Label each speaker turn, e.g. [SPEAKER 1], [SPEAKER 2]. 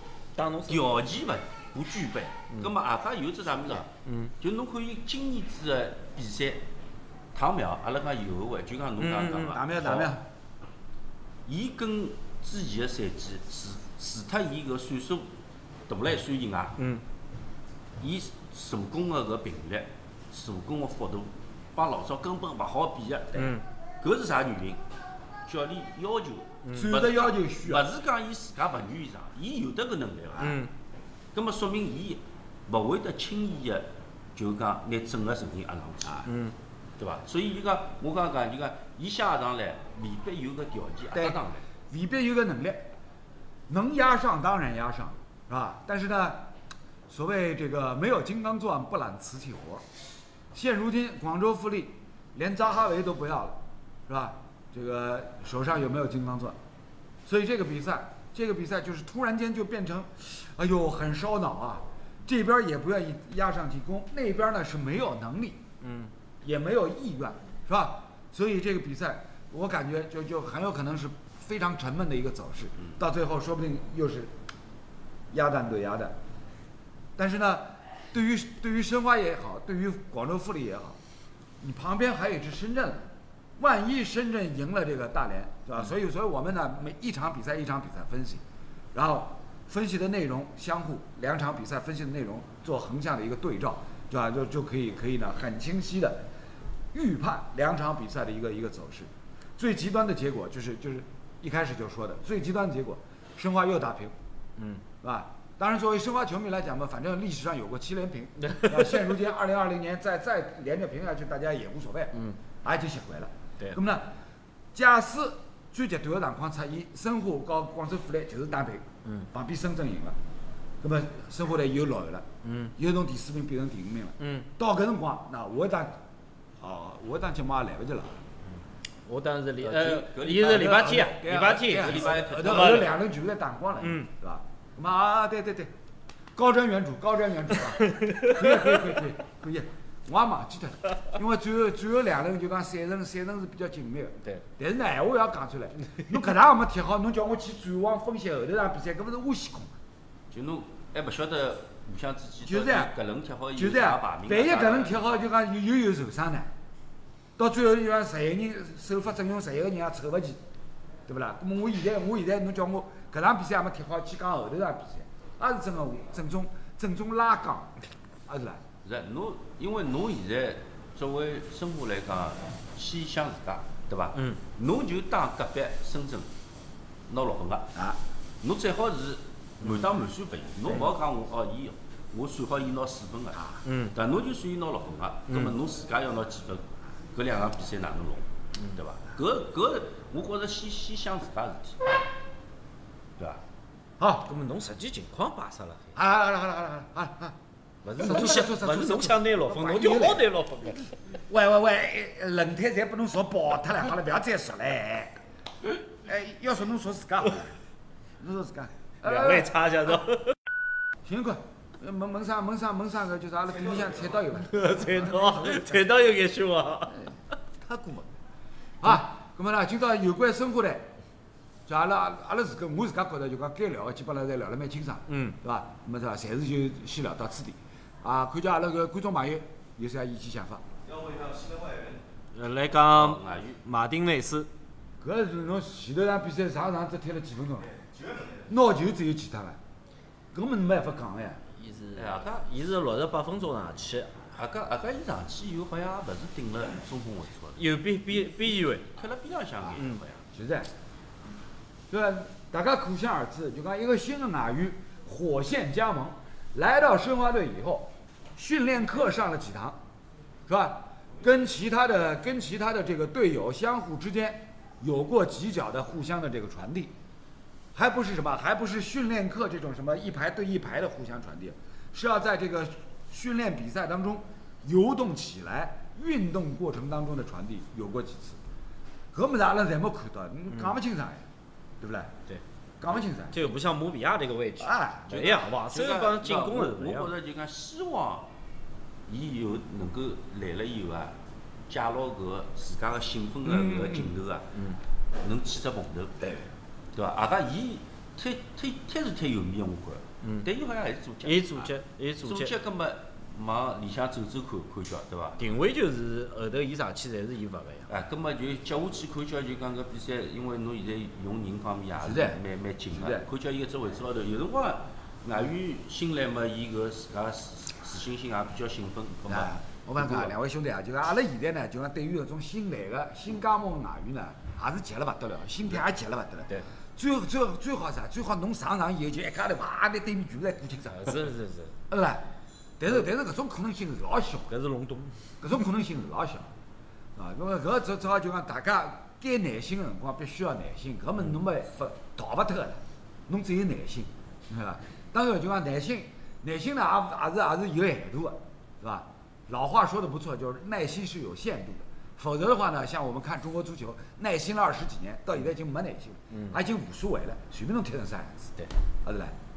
[SPEAKER 1] 打侬身
[SPEAKER 2] 条件勿不具备，葛末阿家有只啥物事啊？
[SPEAKER 1] 嗯，
[SPEAKER 2] 就侬看伊今年子个比赛，唐淼，阿拉讲右后卫，就讲侬讲讲
[SPEAKER 1] 嗯嗯嗯
[SPEAKER 2] 嘛，
[SPEAKER 3] 打咩打咩
[SPEAKER 2] 好？伊跟之前个赛季，除除脱伊搿岁数大了一岁以外，
[SPEAKER 1] 嗯，
[SPEAKER 2] 啊伊助攻个搿频率、助攻个幅度，帮老早根本勿好比个。
[SPEAKER 1] 嗯
[SPEAKER 2] 搿是啥原因？教练要求，
[SPEAKER 3] 战术要求需要
[SPEAKER 2] 勿是讲伊自家勿愿意上，伊有得搿能力伐？
[SPEAKER 1] 嗯，
[SPEAKER 2] 葛末说明伊勿会得轻易个就讲拿整个成绩压上去，
[SPEAKER 1] 嗯
[SPEAKER 2] 对伐？所以伊讲，我刚刚讲，伊讲，伊下上来未必有搿条件
[SPEAKER 3] 对
[SPEAKER 2] 压得上来。
[SPEAKER 3] 未必有个能力，能压上当然压上，是吧？但是呢，所谓这个没有金刚钻不揽瓷器活。现如今广州富力连扎哈维都不要了，是吧？这个手上有没有金刚钻？所以这个比赛，这个比赛就是突然间就变成，哎呦，很烧脑啊！这边儿也不愿意压上进攻，那边儿呢是没有能力，
[SPEAKER 1] 嗯，
[SPEAKER 3] 也没有意愿，是吧？所以这个比赛，我感觉就就很有可能是非常沉闷的一个走势，到最后说不定又是鸭蛋对鸭蛋。但是呢，对于对于申花也好，对于广州富力也好，你旁边还有一支深圳，万一深圳赢了这个大连，是吧？所以所以我们呢，每一场比赛一场比赛分析，然后分析的内容相互两场比赛分析的内容做横向的一个对照，对吧？就就可以可以呢很清晰的预判两场比赛的一个一个走势。最极端的结果就是就是一开始就说的最极端的结果，申花又打平，
[SPEAKER 1] 嗯，
[SPEAKER 3] 是吧？当然，作为申花球迷来讲嘛，反正历史上有过七连 平，啊，现如今二零二零年再再连着平下去，大家也无所谓，啊
[SPEAKER 1] 嗯，
[SPEAKER 3] 也就习惯了。
[SPEAKER 1] 对
[SPEAKER 3] 那么呢，假使最极端的状况出现，申花和广州富力就是打平，
[SPEAKER 1] 嗯，
[SPEAKER 3] 旁边深圳赢了，那么申花队又落后了，
[SPEAKER 1] 嗯，
[SPEAKER 3] 又从第四名变成第五名了。
[SPEAKER 1] 嗯，
[SPEAKER 3] 到搿辰光，那我一档，哦，我一档节目也来不及了。
[SPEAKER 1] 我当时礼
[SPEAKER 2] 搿
[SPEAKER 1] 呃
[SPEAKER 2] 搿，礼
[SPEAKER 1] 伊
[SPEAKER 2] 拜
[SPEAKER 1] 是礼拜天啊，
[SPEAKER 3] 对
[SPEAKER 1] 礼
[SPEAKER 3] 啊
[SPEAKER 1] 拜
[SPEAKER 3] 对
[SPEAKER 1] 天，
[SPEAKER 3] 啊
[SPEAKER 1] 礼拜
[SPEAKER 3] 后
[SPEAKER 1] 天，
[SPEAKER 3] 头后头两轮全部侪打光了，
[SPEAKER 1] 嗯，
[SPEAKER 3] 对伐？那么啊，对对对，高瞻远瞩，高瞻远瞩啊，可以可以可以可以可以，我也忘记脱了，因为最后最后两轮就讲赛程赛程是比较紧密个。
[SPEAKER 1] 对，
[SPEAKER 3] 但是呢，闲话也要讲出来，侬搿场也没踢好，侬叫我去展望分析后头场比赛，搿勿是乌西空吗？
[SPEAKER 2] 就侬还勿晓得互相之间
[SPEAKER 3] 就是
[SPEAKER 2] 到底
[SPEAKER 3] 呀
[SPEAKER 2] 搿轮踢好
[SPEAKER 3] 就
[SPEAKER 2] 有
[SPEAKER 3] 是
[SPEAKER 2] 啥
[SPEAKER 3] 啊
[SPEAKER 2] 排，名啊
[SPEAKER 3] 万一
[SPEAKER 2] 啥
[SPEAKER 3] 搿能
[SPEAKER 2] 的
[SPEAKER 3] 踢好，就讲又又有受伤呢，到最后就讲十一个人首发阵容十一个人也凑勿齐，对勿啦？咁么我现在我现在侬叫我搿场比赛也没踢好，去讲后头场比赛，也是真个正宗正宗拉杠，也是啦。
[SPEAKER 2] 是啊侬，因为侬现在作为生活来讲，先想自家，对伐？
[SPEAKER 1] 嗯。
[SPEAKER 2] 侬就当隔壁深圳拿六分个，
[SPEAKER 3] 啊，
[SPEAKER 2] 侬最好是满打满算拨伊，侬勿好讲我哦，伊我算好伊拿四分个，
[SPEAKER 1] 嗯
[SPEAKER 2] 但侬就算伊拿六分个，葛末侬自家要拿几分？搿两场比赛哪能弄？
[SPEAKER 1] 嗯
[SPEAKER 2] 对伐？搿搿，我觉着先先想自家事体，对伐？
[SPEAKER 3] 好，
[SPEAKER 1] 那么侬实际情况摆啥了？
[SPEAKER 3] 好了好了好了好了好了好了。
[SPEAKER 1] 勿是
[SPEAKER 3] 是
[SPEAKER 1] 侬
[SPEAKER 3] 侬
[SPEAKER 1] 想，
[SPEAKER 3] 想
[SPEAKER 1] 勿
[SPEAKER 3] 勿
[SPEAKER 1] 是
[SPEAKER 3] 是侬
[SPEAKER 1] 侬想
[SPEAKER 3] 想
[SPEAKER 1] 拿
[SPEAKER 3] 拿
[SPEAKER 1] 六
[SPEAKER 3] 六
[SPEAKER 1] 分，
[SPEAKER 3] 分
[SPEAKER 1] 侬
[SPEAKER 3] 侬
[SPEAKER 1] 就
[SPEAKER 3] 就
[SPEAKER 1] 好
[SPEAKER 3] 好
[SPEAKER 1] 拿六分个。
[SPEAKER 3] 喂喂喂，哎轮胎侪拨侬烧爆脱了，好了，勿要再说了。哎，哎要说侬说自家好了，侬说自家。
[SPEAKER 1] 两位差一下 子，
[SPEAKER 3] 行快，呃门门上门上门上个就是阿拉店里向菜刀有伐？
[SPEAKER 1] 菜刀 菜刀有眼凶啊！
[SPEAKER 3] 太过分了。啊，咁么呢，今朝有关生活呢，就阿拉阿阿拉自个，我自家觉得就讲该聊的，基本上侪聊了蛮清爽，
[SPEAKER 1] 嗯
[SPEAKER 3] 对伐？那么对伐？暂时就先聊到此地。啊，看见阿拉个观众朋友有啥意见想法？
[SPEAKER 1] 呃，来讲
[SPEAKER 2] 外援
[SPEAKER 1] 马丁内斯，
[SPEAKER 3] 搿是侬前头场比赛上上只踢了几分钟了，拿球只有几趟了，搿么没办法讲呀。
[SPEAKER 1] 伊是
[SPEAKER 2] 哎，阿加
[SPEAKER 1] 伊是六十八分钟上去，
[SPEAKER 2] 阿加阿加，伊上去以后好像也勿是顶了中锋位置高头，
[SPEAKER 1] 右边边边翼位，
[SPEAKER 2] 踢了边浪向眼
[SPEAKER 1] 嗯
[SPEAKER 2] 好像。
[SPEAKER 3] 就是啊，对吧？大家可想而知，就讲一个新的外援火线加盟，来到申花队以后，训练课上了几堂，是吧？跟其他的跟其他的这个队友相互之间有过几脚的互相的这个传递，还不是什么，还不是训练课这种什么一排对一排的互相传递，是要在这个训练比赛当中游动起来，运动过程当中的传递有过几次。搿物事阿拉侪没看到，你讲勿清啊爽呀，对勿啦？
[SPEAKER 1] 对，
[SPEAKER 3] 讲勿清爽。
[SPEAKER 1] 这个不像姆比亚这个位置，
[SPEAKER 3] 哎，
[SPEAKER 1] 就一样吧，所
[SPEAKER 2] 就
[SPEAKER 1] 以
[SPEAKER 2] 讲
[SPEAKER 1] 讲进攻是
[SPEAKER 2] 我
[SPEAKER 1] 不
[SPEAKER 2] 我
[SPEAKER 1] 一样
[SPEAKER 2] 觉
[SPEAKER 1] 的。
[SPEAKER 2] 着就讲希望伊有能够来了以后啊，借牢搿个自家个兴奋个
[SPEAKER 1] 嗯
[SPEAKER 2] 搿个劲头啊，能起只碰头，对伐？阿加伊推推推是推右面个，我觉着，
[SPEAKER 1] 嗯
[SPEAKER 2] 但伊好像还是左脚，
[SPEAKER 1] 伊左脚，伊左
[SPEAKER 2] 左
[SPEAKER 1] 脚。
[SPEAKER 2] 脚搿么往里向走走看看叫，对伐？
[SPEAKER 1] 定位就是后头伊上去侪是伊发个呀。
[SPEAKER 2] 啊，葛末就接下去看叫就讲搿比赛，因为侬现在用人方面也
[SPEAKER 3] 是
[SPEAKER 2] 是
[SPEAKER 3] 的
[SPEAKER 2] 蛮蛮紧
[SPEAKER 3] 是
[SPEAKER 2] 个
[SPEAKER 3] 的，
[SPEAKER 2] 看叫伊搿只位置高头，有辰光外援新来嘛，伊搿自家自自信心也比较兴奋，葛末
[SPEAKER 3] 啊，我讲
[SPEAKER 2] 如
[SPEAKER 3] 讲
[SPEAKER 2] 果
[SPEAKER 3] 两位兄弟啊，就讲阿拉现在呢，就讲对于搿种新来个新加盟的外援呢，也是急了勿得了，心态也急了勿得了。
[SPEAKER 1] 对，
[SPEAKER 3] 最最最好啥？最好侬上场以后就一家头哇，拿对面全部来过 清爽，
[SPEAKER 1] 是是是，
[SPEAKER 3] 是啦。但是但是搿种可能性是老小，
[SPEAKER 1] 搿是隆东。
[SPEAKER 3] 搿种可能性是老小，啊，因为搿只只好就讲大家该耐心个辰光必须要耐心，搿么侬没办法逃勿脱个啦，侬只有耐心，是伐？当然就讲耐心，耐心呢也也是也是有限度个，是伐？老话说得不错，就是耐心是有限度的，否则的话呢，像我们看中国足球，耐心了二十几年，到现在已经没耐心了，
[SPEAKER 1] 嗯
[SPEAKER 3] 也已经无所谓了，随便侬踢成啥样子。
[SPEAKER 1] 对，
[SPEAKER 3] 好的嘞，